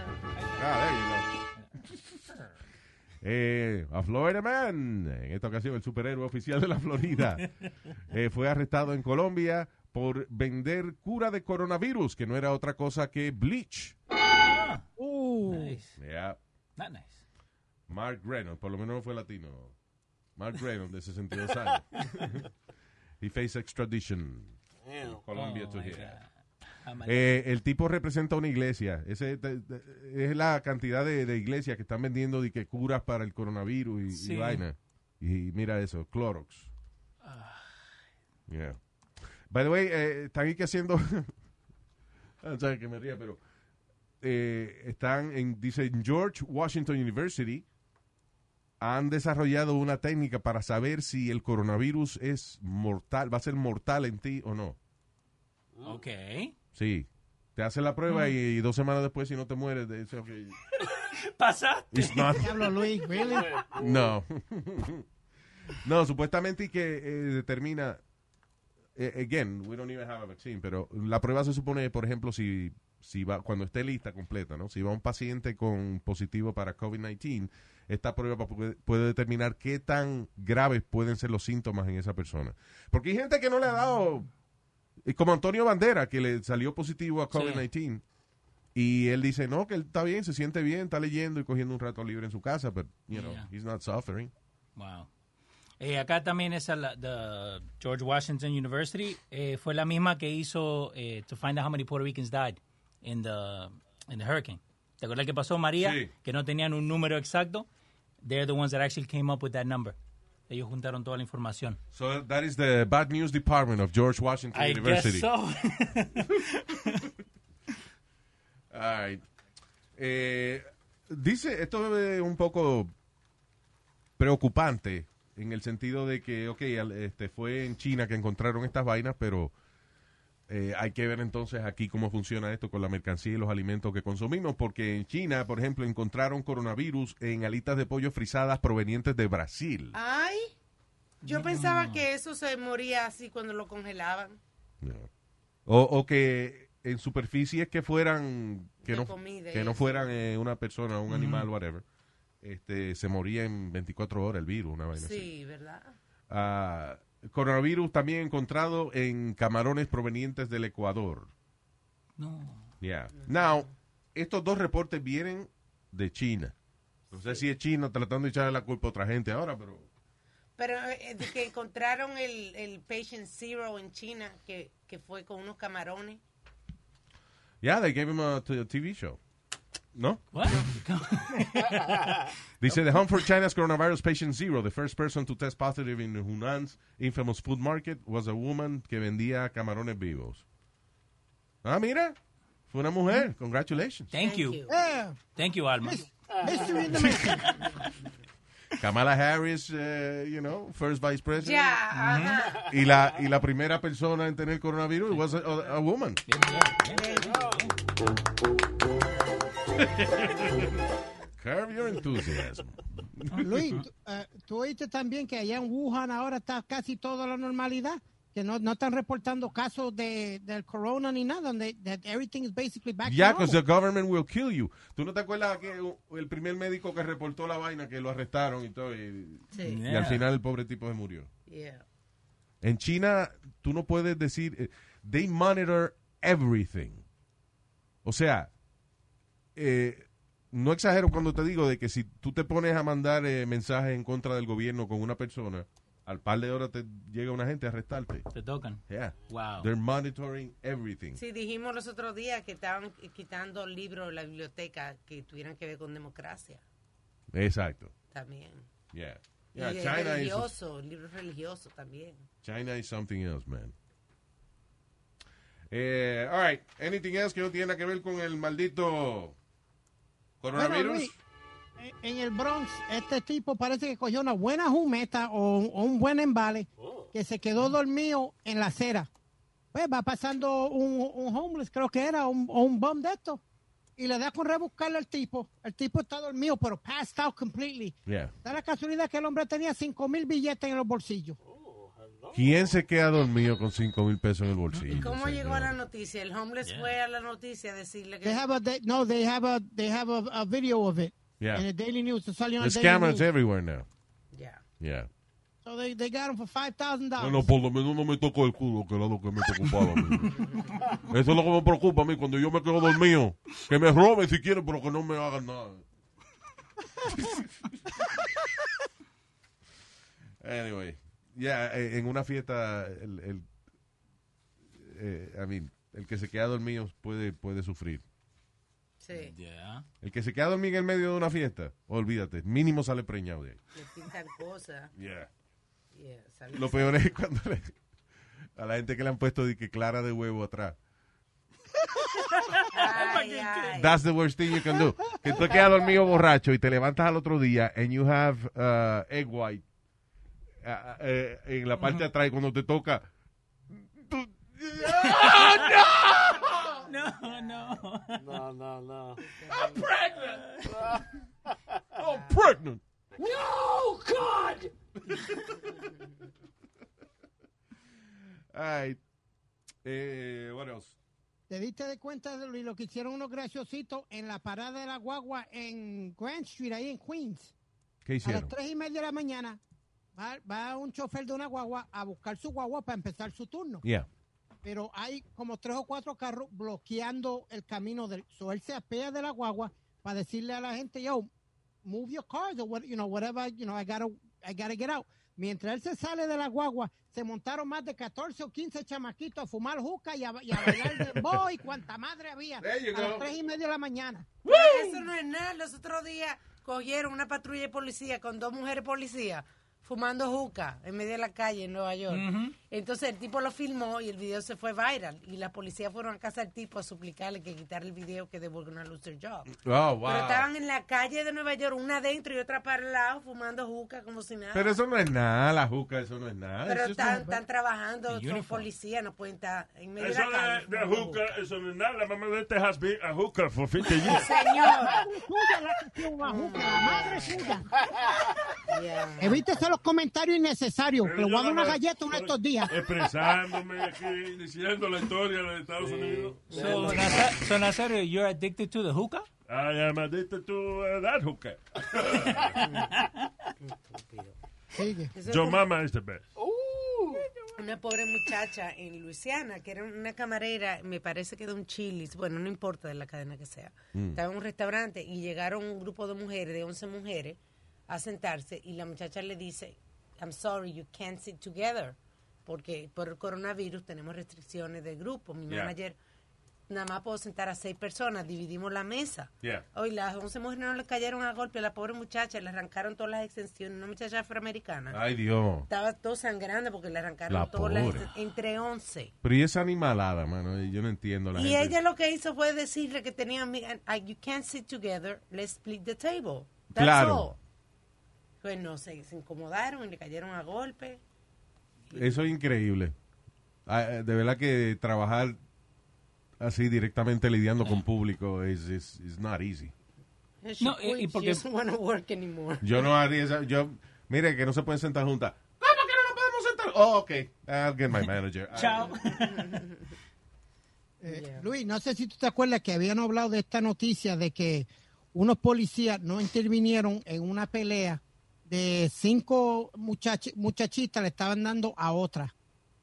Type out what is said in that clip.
Ah, there you go. Eh, a Florida Man, en esta ocasión el superhéroe oficial de la Florida, eh, fue arrestado en Colombia por vender cura de coronavirus, que no era otra cosa que bleach. Nice. Yeah. Not nice. Mark Reynolds, por lo menos no fue latino. Mark Reynolds, de 62 años. He faced extradition. Damn. Colombia to Oh, my here. God. I'm a- Eh, el tipo representa una iglesia. Ese, te- te- es la cantidad de, de iglesias que están vendiendo de que curas para el coronavirus y, y Sí. vaina. Y mira eso, Clorox. Yeah. By the way, eh, están aquí haciendo... Ah, no sabes que me ría, pero... eh, están en, dice, en George Washington University han desarrollado una técnica para saber si el coronavirus es mortal, va a ser mortal en ti o no. Ok. Sí. Te hacen la prueba y, y dos semanas después, si no te mueres, de eso que- Pasaste. It's not- Diablo, Luis, really? No. no, supuestamente y que eh, determina. eh, again, we don't even have a vaccine, pero la prueba se supone, por ejemplo, si, si va, cuando esté lista completa, ¿no? Si va un paciente con positivo para COVID-19, esta prueba pa- puede, puede determinar qué tan graves pueden ser los síntomas en esa persona. Porque hay gente que no le ha dado. eh, Como Antonio Bandera, que le salió positivo a COVID-19. Y él dice, no, que él está bien, se siente bien, está leyendo y cogiendo un rato libre en su casa, pero, you know, Yeah. he's not suffering. Wow. Eh, acá también es la the George Washington University. eh, fue la misma que hizo eh, To Find Out How Many Puerto Ricans Died in the, in the Hurricane. ¿Te acuerdas que pasó María? Sí. Que no tenían un número exacto. They're the ones that actually came up with that number. Ellos juntaron toda la información. So that is the bad news department of George Washington I University. guess so. All right. Eh, dice, esto es un poco preocupante en el sentido de que, ok, al- este, fue en China que encontraron estas vainas, pero eh, hay que ver entonces aquí cómo funciona esto con la mercancía y los alimentos que consumimos, porque en China, por ejemplo, encontraron coronavirus en alitas de pollo frisadas provenientes de Brasil. Ay, yo pensaba que eso se moría así cuando lo congelaban. No. O, o que en superficies que fueran que De no, comida y que no eso. fueran eh, una persona, un animal, whatever, este, se moría en 24 horas el virus, una vaina así. Sí, ¿verdad? Ah, coronavirus también encontrado en camarones provenientes del Ecuador. no. Yeah. Now, estos dos reportes vienen de China. No sé si es China tratando de echarle la culpa a otra gente ahora, pero Pero eh, de que encontraron el, el patient zero en China, que, que fue con unos camarones. Yeah, they gave him a, t- a TV show. No? What? They said the home for China's coronavirus patient zero, the first person to test positive in Hunan's infamous food market, was a woman que vendía camarones vivos. Ah, mira. Fue una mujer. Congratulations. Mm. Thank you. Yeah. Thank you, Alma. Mystery in the making. Kamala Harris, eh, you know, first vice president. Ya, ajá. Y la, y la primera persona en tener coronavirus was a, a- a woman. Bien, bien, bien. Curve your enthusiasm. Luis, tú, eh, tú oíste también que allá en Wuhan ahora está casi toda la normalidad, que no, no están reportando casos de, del corona ni nada, donde that everything is basically Ah, back to Yeah, normal. because the government will kill you. ¿Tú no te acuerdas que el primer médico que reportó la vaina, que lo arrestaron y todo, y, Sí. Mm-hmm. y al final el pobre tipo se murió? Yeah. En China, tú no puedes decir, eh, they monitor everything. O sea, eh, no exagero cuando te digo de que si tú te pones a mandar eh, mensajes en contra del gobierno con una persona, al par de horas te llega una gente a arrestarte. Te tocan. Yeah. Wow. They're monitoring everything. Sí, dijimos los otros días que estaban quitando libros de la biblioteca que tuvieran que ver con democracia Exacto. también. Yeah. Yeah, y eh, China is, religioso, libros religiosos también. China is something else, man. Eh, all right. Anything else que no tiene que ver con el maldito Bueno, coronavirus? Luis, en- en el Bronx, este tipo parece que cogió una buena jumeta o, un- o un buen embale que se quedó dormido en la acera. Pues va pasando un, un homeless, creo que era, un- o un bum de esto, y le da con rebuscarle al tipo. El tipo está dormido, pero passed out completely. Yeah. Da la casualidad que el hombre tenía 5 mil billetes en los bolsillos. ¿Quién se queda dormido con 5 mil pesos en el bolsillo? ¿Y cómo llegó señor? a la noticia? El homeless fue a la noticia a decirle que... They have a, they- no, they have a, they have a, a video of it. Yeah. eh. In the Daily News. It's only on There's Daily cameras News. everywhere now. Ya. Yeah. So they, they got him for $5,000. por lo menos no me tocó el culo, que era lo que me preocupaba. a mí. Eso es lo que me preocupa a mí cuando yo me quedo dormido. Que me roben si quieren, pero que no me hagan nada. anyway, yeah, eh, en una fiesta, el, el, eh, I mean, el que se queda dormido puede, puede sufrir. Sí, Yeah. El que se queda dormido en el medio de una fiesta, olvídate, mínimo sale preñado de ahí. le pintan cosas. Yeah, sale- Lo peor es cuando le- a la gente que le han puesto de que clara de huevo atrás. Ay, ay. That's the worst thing you can do. Que tú te quedas dormido borracho y te levantas al otro día and you have uh, egg white uh, uh, eh, en la parte de atrás y cuando te toca. tú- No, no. No, no, no. I'm pregnant. No, God. All right. Eh, what else? ¿Te diste de cuenta de lo- lo que hicieron unos graciositos en la parada de la guagua en Grand Street, ahí en Queens? ¿Qué A las hicieron? tres y media de la mañana va, va un chofer de una guagua a buscar su guagua para empezar su turno. Yeah. Pero hay como tres o cuatro carros bloqueando el camino del... So él se apea de la guagua para decirle a la gente, yo, move your cars or what, you know, whatever, you know, I gotta, I gotta get out. Mientras él se sale de la guagua, se montaron más de 14 o 15 chamaquitos a fumar juca y a, y a bailar dembow y cuanta madre había There you a las go. tres y media de la mañana. Eso no es nada. Los otros días cogieron una patrulla de policía con dos mujeres policías fumando juca en medio de la calle en Nueva York. Entonces el tipo lo filmó y el video se fue viral. Y la policía fueron a casa del tipo a suplicarle que quitara el video que they were gonna lose their job. Oh, wow. Pero estaban en la calle de Nueva York, una adentro y otra para el lado, fumando juca como si nada. Pero eso no es nada, la juca, eso no es nada. Pero It's just están, a- están trabajando, The son uniform. policías, no pueden estar en medio de Eso la calle. de, de fumando hookah, eso no es nada. La mamá de este has been a hookah for 50 years. Señor. Suya la que fuma juca, la madre suya. Yeah. Evítese los comentarios innecesarios. Le Pero voy a yo dar una no me- galleta uno de estos días. Eh, Expresándome aquí, diciendo la historia de Estados Unidos. So, Naza- so Nazario, you're addicted to the hookah? I am addicted to uh, that hookah. Sigue. Eso es Your como- mama is the best. una pobre muchacha en Luisiana, que era una camarera, me parece que de un Chili's, bueno, no importa de la cadena que sea. Mm. Estaba en un restaurante y llegaron un grupo de mujeres, de 11 mujeres, a sentarse y la muchacha le dice, I'm sorry, you can't sit together. Porque por el coronavirus tenemos restricciones de grupo. Mi Yeah. manager, nada más puedo sentar a seis personas, dividimos la mesa. Yeah. Hoy las 11 mujeres no le cayeron a golpe, a la pobre muchacha, le arrancaron todas las extensiones, una muchacha afroamericana. Ay, Dios. Estaba todo sangrando porque le arrancaron La todas las pobre. exten- entre 11. Pero y esa animalada, mano, yo no entiendo la Y gente. ella lo que hizo fue decirle que tenía amigas, you can't sit together, let's split the table. That's Claro. all. Pues no sé, se incomodaron y le cayeron a golpe. Eso es increíble. Ah, eh, De verdad que trabajar así directamente lidiando con público es is, is not easy. She No, y- y quit, she porque- doesn't wanna work anymore. Yo no haría esa, yo, mire que no se pueden sentar juntas. ¿Cómo que no nos podemos sentar? Oh, ok. I'll get my manager. Chao. Eh, Yeah. Luis, no sé si tú te acuerdas que habían hablado de esta noticia de que unos policías no intervinieron en una pelea de cinco muchach- muchachitas le estaban dando a otra.